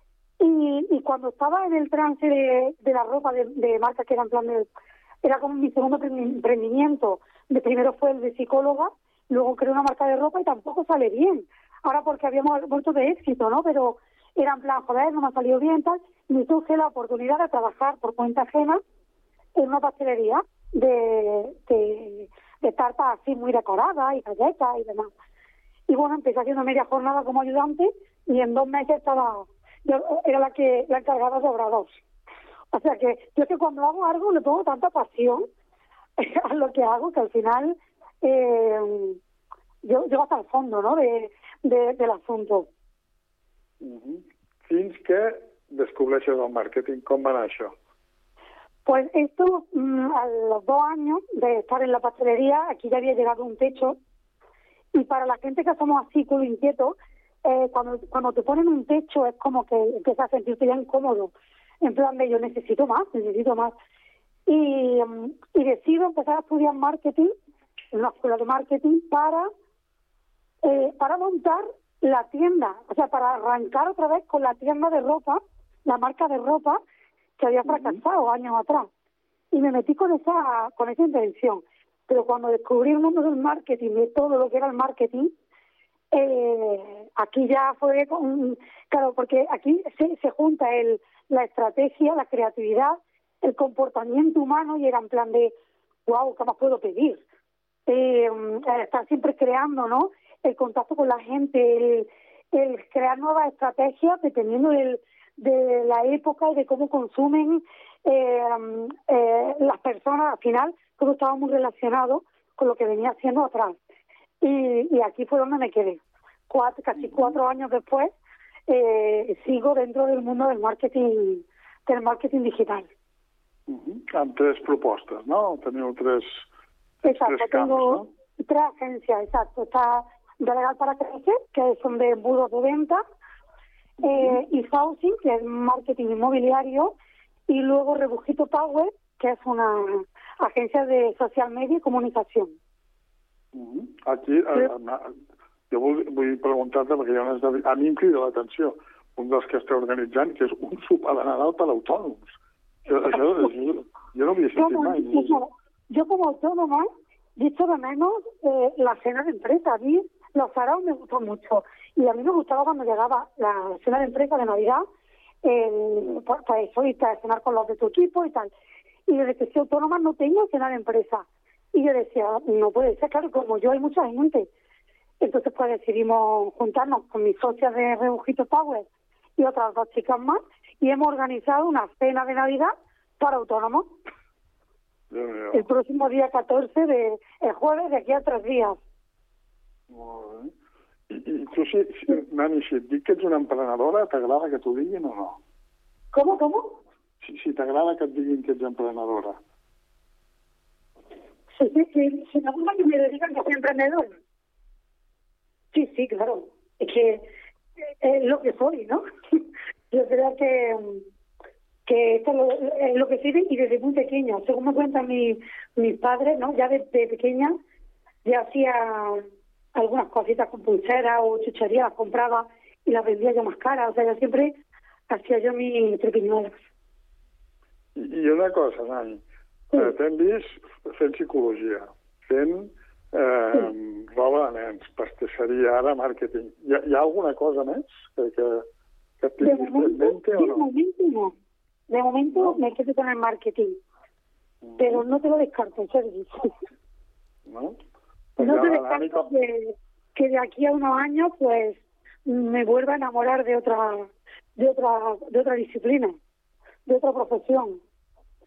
Y, y cuando estaba en el trance de, de la ropa de, de marca que era en plan de, era como mi segundo emprendi- emprendimiento. De primero fue el de psicóloga, luego creé una marca de ropa y tampoco sale bien. Ahora porque habíamos vuelto de éxito, ¿no? Pero era en plan, joder, no me ha salido bien, tal. Me surge la oportunidad de trabajar por cuenta ajena en una pastelería de, de, de tartas así muy decoradas y galletas y demás. Y bueno, empecé haciendo media jornada como ayudante y en dos meses estaba, yo era la que la encargada de obrador. O sea que yo es que cuando hago algo le pongo tanta pasión a lo que hago que al final eh, yo llego hasta el fondo ¿no? de, de, del asunto. Uh Fins que descobreixes el màrqueting. Com va anar això? Pues esto, mm, a los dos años de estar en la pastelería, aquí ya había llegado un techo. Y para la gente que somos así, culo inquieto, eh, cuando, cuando te ponen un techo es como que empiezas a sentirte ya incómodo. En plan de yo necesito más, necesito más. Y, mm, y decido empezar a estudiar marketing en una escuela de marketing para, eh, para montar la tienda, o sea, para arrancar otra vez con la tienda de ropa, la marca de ropa que había fracasado años atrás. Y me metí con esa, con esa intención. Pero cuando descubrí el mundo del marketing, de todo lo que era el marketing, eh, aquí ya fue, claro, porque aquí se, se junta el, la estrategia, la creatividad el comportamiento humano y era en plan de, wow, ¿qué más puedo pedir? Eh, estar siempre creando, ¿no? El contacto con la gente, el, el crear nuevas estrategias dependiendo del, de la época y de cómo consumen eh, eh, las personas. Al final, todo estaba muy relacionado con lo que venía haciendo atrás. Y, y aquí fue donde me quedé. Cuatro, casi cuatro años después, eh, sigo dentro del mundo del marketing, del marketing digital. Uh -huh. Amb tres propostes, no? Teniu tres, Exacto, tres camps, tengo no? tres agencias, exacto. Está Delegal para Crecer, que son de embudos de venta, eh, y Housing, que es marketing inmobiliario, y luego Rebujito Power, que es una agencia de social media y comunicación. -huh. Aquí, a, a, jo vull, vull preguntar-te, perquè hi ha un esdeveniment... A mi em crida l'atenció un dels que esteu organitzant, que és un sopar de Nadal per autònoms. Això, això, això, jo no havia sentit mai. yo, yo como autónoma, dicho de menos, eh, la cena de empresa. A mí los saraos me gustan mucho. Y a mí me gustaba cuando llegaba la cena de empresa de Navidad, eh, pues, eso, a cenar con los de tu equipo y tal. Y desde que soy autónoma no tengo cena de empresa. Y yo decía, no puede ser, claro, como yo hay mucha gente. Entonces pues decidimos juntarnos con mis socias de Rebujito Power y otras dos chicas más y hemos organizado una cena de Navidad para autónomos el próximo día 14 de el jueves de aquí a tres días. Molt bé. I, I tu, si, si, Nani, si et dic que ets una emprenedora, t'agrada que t'ho diguin o no? ¿Cómo, cómo? Si, si t'agrada que et diguin que ets emprenedora. Sí, si me gusta que me digan que soy emprendedor. Sí, sí, claro. Es que eh, es lo que soy, ¿no? Yo creo que, que esto es lo, es lo que soy y desde muy pequeña. Según me cuentan mi, mis padres, ¿no? Ya desde pequeña ya hacía algunas cositas con pulseras o chucherías, las compraba y las vendía yo más caras. O sea, yo siempre hacía yo mis triquiñuelas. I, I una cosa, Nani, eh, t'hem vist fent psicologia, fent eh, roba de nens, pastisseria, ara màrqueting. Hi ha, hi ha alguna cosa més que, que, que De tinguis en mente de o no? momento no. De momento me quedo con el marketing. Pero no te lo descarto, Sergi. No? No te descarto que, que de aquí a unos años, pues, me vuelva a enamorar de otra, de otra, de otra disciplina, de otra profesión.